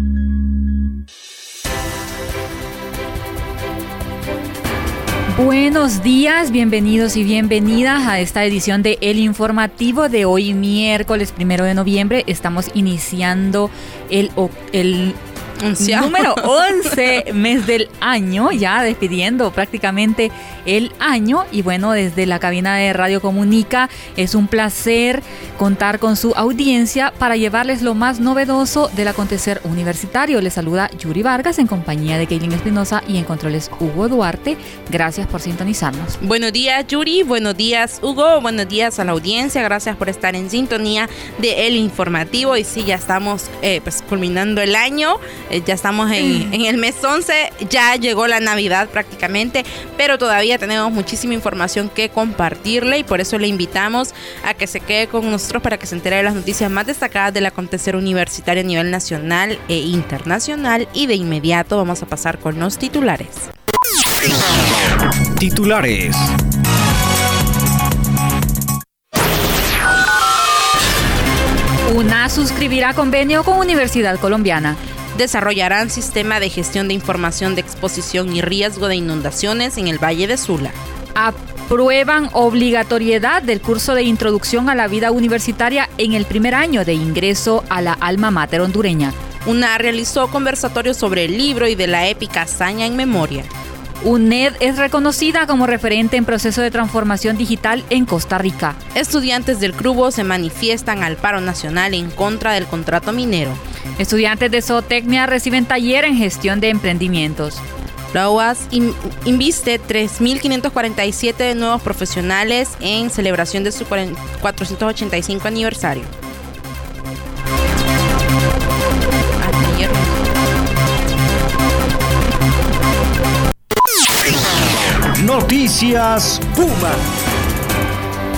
Buenos días, bienvenidos y bienvenidas a esta edición de El Informativo de hoy, miércoles primero de noviembre. Estamos iniciando el, el Número 11 mes del año, ya despidiendo prácticamente el año. Y bueno, desde la cabina de Radio Comunica es un placer contar con su audiencia para llevarles lo más novedoso del acontecer universitario. Les saluda Yuri Vargas en compañía de Kaylin Espinosa y en controles Hugo Duarte. Gracias por sintonizarnos. Buenos días Yuri, buenos días Hugo, buenos días a la audiencia. Gracias por estar en sintonía de El Informativo. Y sí, ya estamos eh, pues culminando el año. Eh, ya estamos en, el mes 11, ya llegó la Navidad prácticamente, pero todavía tenemos muchísima información que compartirle y por eso le invitamos a que se quede con nosotros para que se entere de las noticias más destacadas del acontecer universitario a nivel nacional e internacional y de inmediato vamos a pasar con los titulares. Titulares. UNA suscribirá convenio con Universidad Colombiana desarrollarán sistema de gestión de información de exposición y riesgo de inundaciones en el Valle de Sula. Aprueban obligatoriedad del curso de introducción a la vida universitaria en el primer año de ingreso a la alma mater hondureña. UNA realizó conversatorios sobre el libro y de la épica hazaña en memoria. UNED es reconocida como referente en proceso de transformación digital en Costa Rica. Estudiantes del Crubo se manifiestan al paro nacional en contra del contrato minero. Estudiantes de zootecnia reciben taller en gestión de emprendimientos. La UAS inviste 3.547 nuevos profesionales en celebración de su 485 aniversario. Noticias Puma.